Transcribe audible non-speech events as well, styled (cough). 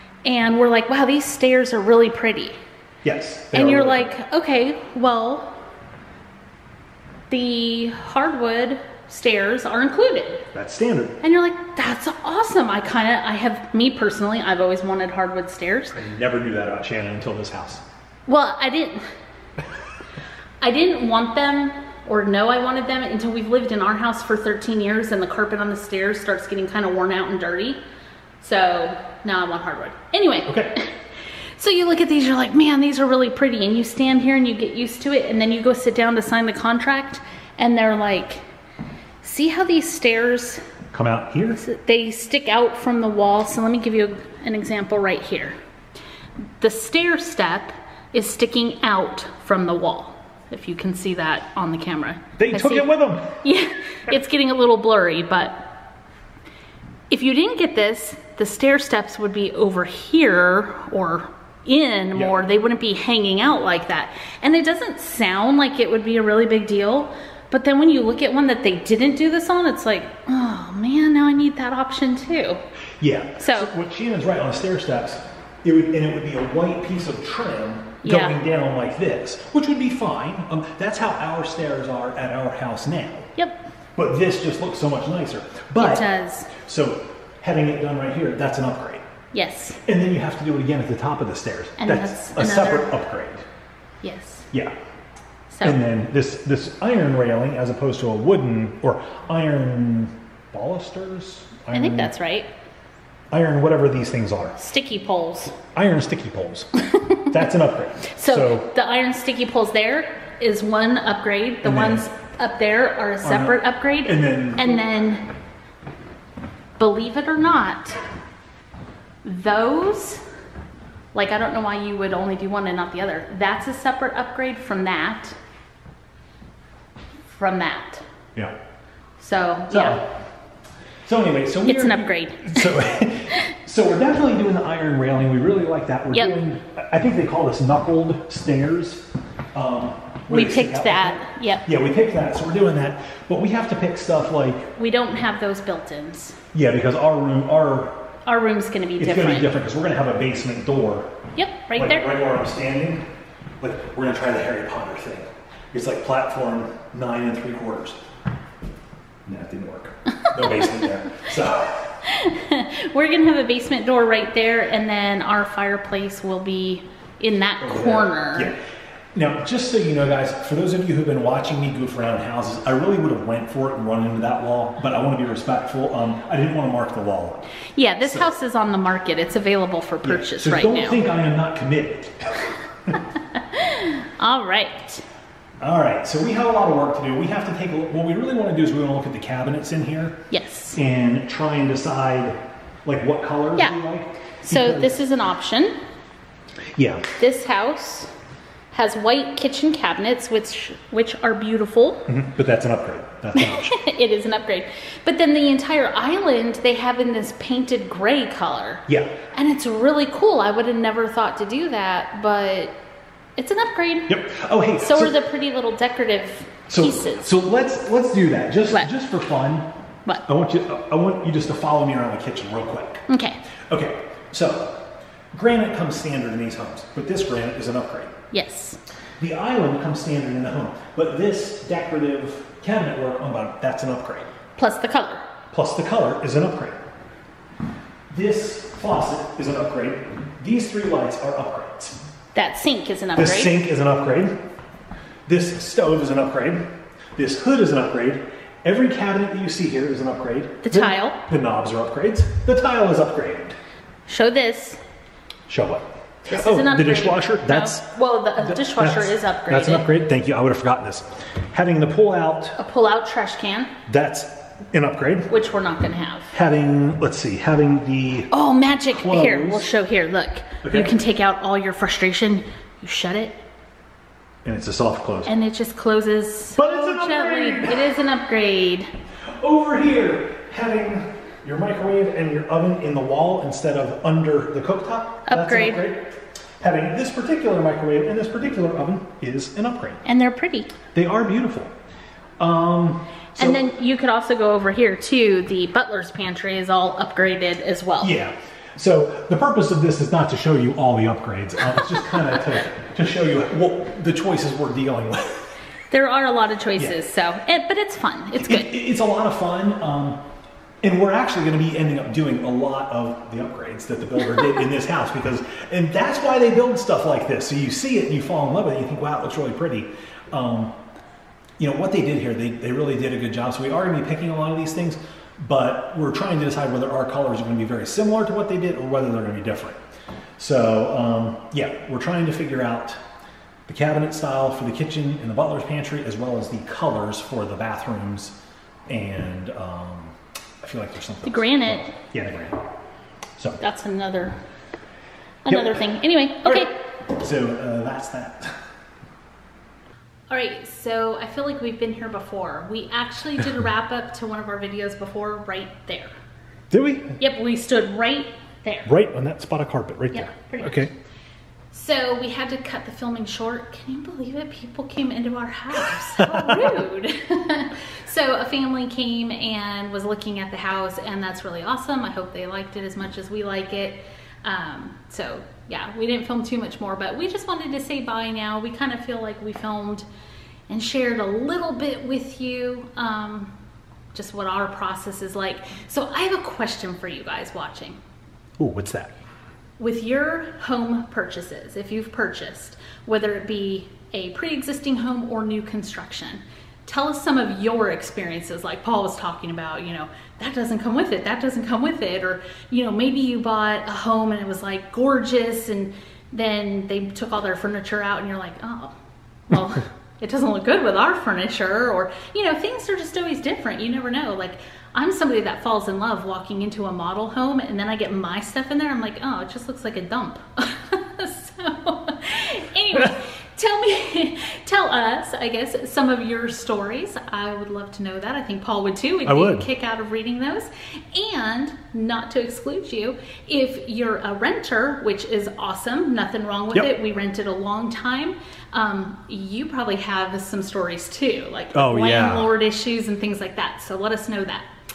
and we're like, wow, these stairs are really pretty. Yes. And you're like, okay, well, the hardwood stairs are included. that's standard. And you're like, that's awesome. I kind of, I have, me personally, I've always wanted hardwood stairs. I never knew that about Shannon until this house. Well, I didn't, I didn't want them or know I wanted them until we've lived in our house for 13 years and the carpet on the stairs starts getting kind of worn out and dirty. So now I want hardwood. Anyway, Okay. (laughs) so you look at these, you're like, man, these are really pretty. And you stand here and you get used to it. And then you go sit down to sign the contract. And they're like, see how these stairs, Come out here. they stick out from the wall. So let me give you an example right here. The stair step is sticking out from the wall. If you can see that on the camera. They I took see- it with them. yeah, (laughs) it's getting a little blurry, but if you didn't get this, the stair steps would be over here or in Yeah. more. They wouldn't be hanging out like that. And it doesn't sound like it would be a really big deal. But then when you look at one that they didn't do this on, it's like, oh man, now I need that option too. Yeah. So- what Shannon's right on the stair steps, it would and it would be a white piece of trim Yeah. going down like this, which would be fine. Um, that's how our stairs are at our house now. Yep. But this just looks so much nicer. But it does. so having it done right here, that's an upgrade. Yes. And then you have to do it again at the top of the stairs. And that's, that's a another- separate upgrade. Yes. Yeah. So And then this this iron railing as opposed to a wooden or iron balusters. I think that's right. iron whatever these things are. Sticky poles. Iron sticky poles. (laughs) that's an upgrade. So, the iron sticky poles there is one upgrade. The ones up there are a separate upgrade. and then- and then believe it or not, those like I don't know why you would only do one and not the other. That's a separate upgrade from that. From that. yeah. So, So, yeah, so anyway, so it's an upgrade. So, so we're definitely doing the iron railing. We really like that. We're Yep. doing. I think they call this knuckled stairs. Um, We picked that. like Yep. Yeah, we picked that. So we're doing that. But we have to pick stuff like We don't have those built-ins. yeah, because our room, our Our room's going to be it's different. to be different because we're going to have a basement door. Yep, right like, there. Right where I'm standing. Like we're going to try the Harry Potter thing. It's like platform nine and three quarters. Nah, it didn't work. (laughs) No basement there. So. (laughs) We're gonna have a basement door right there, and then our fireplace will be in that corner. Yeah. Now, just so you know, guys, for those of you who've been watching me goof around houses, I really would have went for it and run into that wall, but I want to be respectful. Um, I didn't want to mark the wall. Yeah, this house is on the market. It's available for purchase so right don't now. think I am not committed. (laughs) All right. All right, so we have a lot of work to do. We have to take a look. What we really want to do is we want to look at the cabinets in here Yes. and try and decide like what colors Yeah. we like. So Because- this is an option. yeah, This house has white kitchen cabinets, which which are beautiful. mhm, but that's an upgrade. That's (laughs) an it is an upgrade. But then the entire island they have in this painted gray color. yeah. And it's really cool. I would have never thought to do that, but it's an upgrade. Yep. Oh, hey. So, are the pretty little decorative so, pieces. so let's let's do that just What? just for fun. What? I want you I want you just to follow me around the kitchen real quick. Okay. Okay, so granite comes standard in these homes, but this granite is an upgrade. Yes. The island comes standard in the home, but this decorative cabinet work oh on bottom, that's an upgrade. Plus the color. Plus the color is an upgrade. This faucet is an upgrade. These three lights are upgrades. That sink is an upgrade. This sink is an upgrade. This stove is an upgrade. This hood is an upgrade. Every cabinet that you see here is an upgrade. The tile. The knobs are upgrades. The tile is upgraded. Show this. Show what? This oh, is an upgrade. the dishwasher. No. That's well, the dishwasher is upgraded. That's an upgrade. Thank you. I would have forgotten this. Having the pull out, A pull-out trash can, that's an upgrade. which we're not going to have. Having, let's see, having the Oh, magic! Here, we'll show here. Look, Okay. you can take out all your frustration. You shut it, and it's a soft close. and it just closes But it's an so gently. upgrade. It is an upgrade. Over here, having your microwave and your oven in the wall instead of under the cooktop. that's an Upgrade. upgrade. Having this particular microwave and this particular oven is an upgrade. And they're pretty. They are beautiful. Um, so- and then you could also go over here too. The butler's pantry is all upgraded as well. Yeah. So the purpose of this is not to show you all the upgrades. Uh, it's just kind of to, to show you what the choices we're dealing with. There are a lot of choices, so it, but it's fun. It's good. It, it's a lot of fun. Um, and we're actually going to be ending up doing a lot of the upgrades that the builder did in this house because, and that's why they build stuff like this. So you see it and you fall in love with it. You think, wow, it looks really pretty. Um, you know what they did here, they, they really did a good job. So we are going to be picking a lot of these things, but we're trying to decide whether our colors are going to be very similar to what they did or whether they're going to be different. So um, yeah, we're trying to figure out the cabinet style for the kitchen and the butler's pantry, as well as the colors for the bathrooms. And um, feel like there's something. The else. granite. Yeah, the granite. So That's another another thing. Anyway, okay. So uh, that's that. All right, so I feel like we've been here before. We actually did a (laughs) wrap up to one of our videos before right there. Did we? Yep, we stood right there. Right on that spot of carpet, right Yeah, there. pretty much. okay. So we had to cut the filming short. Can you believe it? People came into our house. How (laughs) rude. (laughs) so a family came and was looking at the house, and that's really awesome. I hope they liked it as much as we like it. Um, so yeah, we didn't film too much more, but we just wanted to say bye now. We kind of feel like we filmed and shared a little bit with you, um, just what our process is like. So I have a question for you guys watching. Ooh, what's that? With your home purchases, if you've purchased, whether it be a pre-existing home or new construction, tell us some of your experiences like paul was talking about you know that doesn't come with it that doesn't come with it or you know maybe you bought a home and it was like gorgeous and then they took all their furniture out and you're like oh well (laughs) it doesn't look good with our furniture or you know things are just always different you never know like i'm somebody that falls in love walking into a model home and then i get my stuff in there i'm like oh it just looks like a dump. (laughs) So (laughs) anyway tell me, (laughs) tell us, I guess, some of your stories. I would love to know that. I think Paul would too. We'd I would. kick out of reading those. And not to exclude you, if you're a renter, which is awesome, nothing wrong with Yep. it. We rented a long time. Um, you probably have some stories too, like Oh, yeah. landlord issues and things like that. So let us know that.